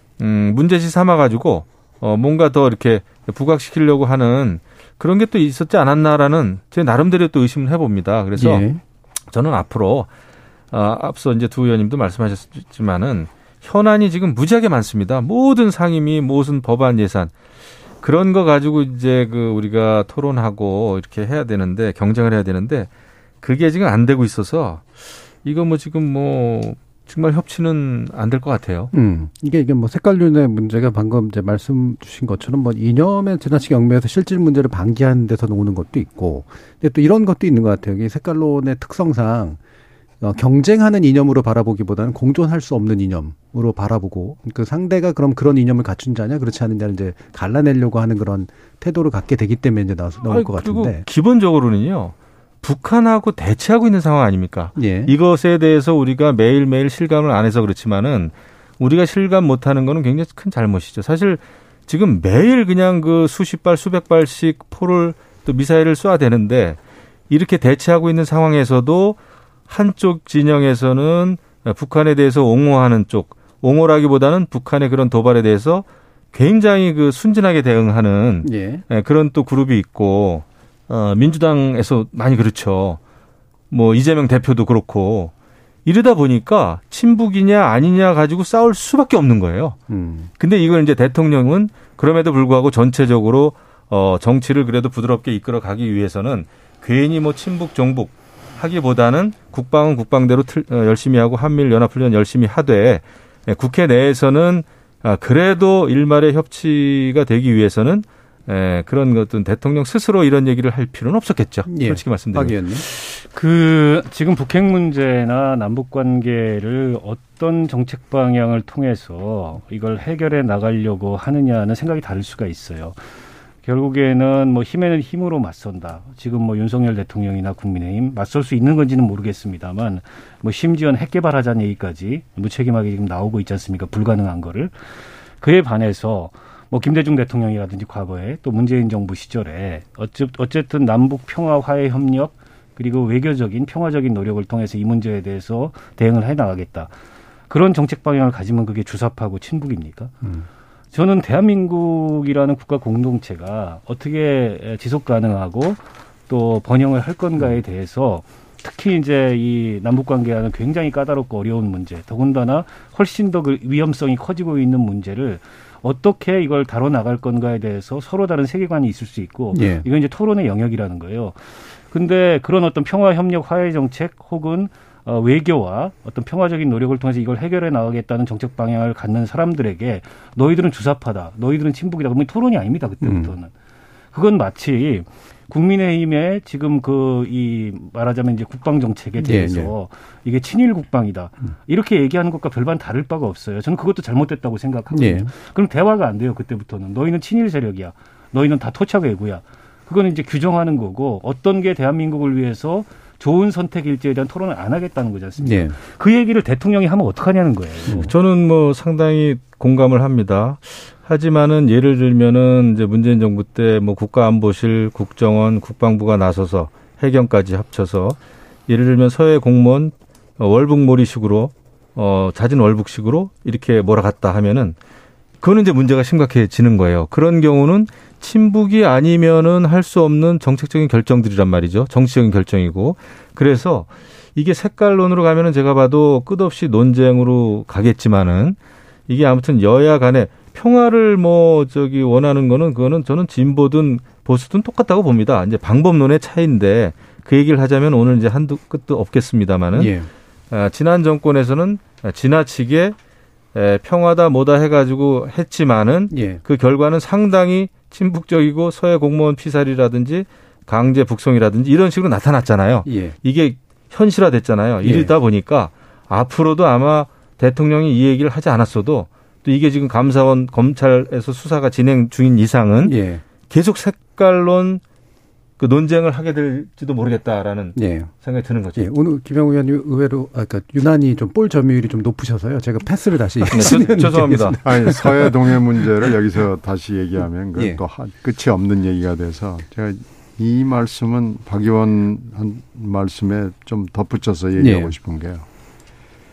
음 문제시 삼아 가지고 어 뭔가 더 이렇게 부각시키려고 하는 그런 게 또 있었지 않았나라는 제 나름대로 또 의심을 해봅니다. 그래서 예. 저는 앞으로 아, 앞서 이제 두 의원님도 말씀하셨지만은 현안이 지금 무지하게 많습니다. 모든 상임위, 모든 법안 예산 그런 거 가지고 이제 그 우리가 토론하고 이렇게 해야 되는데 경쟁을 해야 되는데 그게 지금 안 되고 있어서 이거 뭐 지금 뭐 정말 협치는 안 될 것 같아요. 음, 이게 이게 뭐 색깔론의 문제가 방금 이제 말씀 주신 것처럼 뭐 이념에 지나치게 얽매여서 실질 문제를 방기하는 데서 오는 것도 있고, 근데 또 이런 것도 있는 것 같아요. 이 색깔론의 특성상 어, 경쟁하는 이념으로 바라보기보다는 공존할 수 없는 이념으로 바라보고 그 상대가 그럼 그런 이념을 갖춘 자냐 그렇지 않느냐를 이제 갈라내려고 하는 그런 태도를 갖게 되기 때문에 이제 나올, 것 같은데. 기본적으로는요. 북한하고 대치하고 있는 상황 아닙니까? 예. 이것에 대해서 우리가 매일매일 실감을 안 해서 그렇지만은 우리가 실감 못 하는 거는 굉장히 큰 잘못이죠. 사실 지금 매일 그냥 그 수십 발 수백 발씩 포를 또 미사일을 쏴야 되는데 이렇게 대치하고 있는 상황에서도 한쪽 진영에서는 북한에 대해서 옹호하는 쪽, 옹호라기보다는 북한의 그런 도발에 대해서 굉장히 그 순진하게 대응하는 예. 예, 그런 또 그룹이 있고 어, 민주당에서 많이 그렇죠. 뭐 이재명 대표도 그렇고 이러다 보니까 친북이냐 아니냐 가지고 싸울 수밖에 없는 거예요. 음. 근데 이걸 이제 대통령은 그럼에도 불구하고 전체적으로 어, 정치를 그래도 부드럽게 이끌어 가기 위해서는 괜히 뭐 친북 종북 하기보다는 국방은 국방대로 틀, 어, 열심히 하고 한미일 연합훈련 열심히 하되 예, 국회 내에서는 아, 그래도 일말의 협치가 되기 위해서는 에, 그런 어떤 대통령 스스로 이런 얘기를 할 필요는 없었겠죠. 예. 솔직히 말씀드리면. 그 지금 북핵 문제나 남북 관계를 어떤 정책 방향을 통해서 이걸 해결해 나가려고 하느냐는 생각이 다를 수가 있어요. 결국에는 뭐 힘에는 힘으로 맞선다. 지금 뭐 윤석열 대통령이나 국민의힘 맞설 수 있는 건지는 모르겠습니다만 뭐 심지어는 핵 개발하자는 얘기까지 무책임하게 지금 나오고 있지 않습니까? 불가능한 거를. 그에 반해서 뭐 김대중 대통령이라든지 과거에 또 문재인 정부 시절에 어쨌든 남북 평화 화해 협력 그리고 외교적인 평화적인 노력을 통해서 이 문제에 대해서 대응을 해 나가겠다. 그런 정책 방향을 가지면 그게 주사파고 친북입니까? 음. 저는 대한민국이라는 국가 공동체가 어떻게 지속 가능하고 또 번영을 할 건가에 대해서 특히 이제 이 남북 관계와는 굉장히 까다롭고 어려운 문제, 더군다나 훨씬 더 그 위험성이 커지고 있는 문제를 어떻게 이걸 다뤄 나갈 건가에 대해서 서로 다른 세계관이 있을 수 있고 예. 이건 이제 토론의 영역이라는 거예요. 근데 그런 어떤 평화 협력 화해 정책 혹은 어, 외교와 어떤 평화적인 노력을 통해서 이걸 해결해 나가겠다는 정책 방향을 갖는 사람들에게 너희들은 주사파다, 너희들은 친북이다. 그러면 토론이 아닙니다. 그때부터는. 음. 그건 마치 국민의힘의 지금 그 이 말하자면 이제 국방 정책에 예, 대해서 네, 네. 이게 친일 국방이다 음. 이렇게 얘기하는 것과 별반 다를 바가 없어요. 저는 그것도 잘못됐다고 생각하거든요. 네. 그럼 대화가 안 돼요. 그때부터는 너희는 친일 세력이야. 너희는 다 토착 외구야. 그거는 이제 규정하는 거고 어떤 게 대한민국을 위해서 좋은 선택일지에 대한 토론을 안 하겠다는 거지 않습니까? 네. 그 얘기를 대통령이 하면 어떡하냐는 거예요. 저는 뭐 상당히 공감을 합니다. 하지만은 예를 들면은 이제 문재인 정부 때 뭐 국가안보실, 국정원, 국방부가 나서서 해경까지 합쳐서 예를 들면 서해 공무원 월북몰이식으로 어 자진 월북식으로 이렇게 몰아갔다 하면은 그거는 이제 문제가 심각해지는 거예요. 그런 경우는 친북이 아니면은 할 수 없는 정책적인 결정들이란 말이죠. 정치적인 결정이고. 그래서 이게 색깔론으로 가면은 제가 봐도 끝없이 논쟁으로 가겠지만은 이게 아무튼 여야 간에 평화를 뭐 저기 원하는 거는 그거는 저는 진보든 보수든 똑같다고 봅니다. 이제 방법론의 차이인데 그 얘기를 하자면 오늘 이제 한두 끝도 없겠습니다만은 예. 아, 지난 정권에서는 지나치게 에, 평화다 뭐다 해가지고 했지만은 예. 그 결과는 상당히 친북적이고 서해 공무원 피살이라든지 강제 북송이라든지 이런 식으로 나타났잖아요. 예. 이게 현실화됐잖아요. 예. 이러다 보니까 앞으로도 아마 대통령이 이 얘기를 하지 않았어도 또 이게 지금 감사원 검찰에서 수사가 진행 중인 이상은 예. 계속 색깔론 그 논쟁을 하게 될지도 모르겠다라는 예. 생각이 드는 거죠. 예. 오늘 김영우 의원님 의외로 아까 그러니까 유난히 좀 볼 점유율이 좀 높으셔서요. 제가 패스를 다시 네, 죄송합니다. 아니 서해 동해 문제를 여기서 다시 얘기하면 그또 예. 끝이 없는 얘기가 돼서 제가 이 말씀은 박 의원 한 말씀에 좀 덧붙여서 얘기하고 예. 싶은 게요.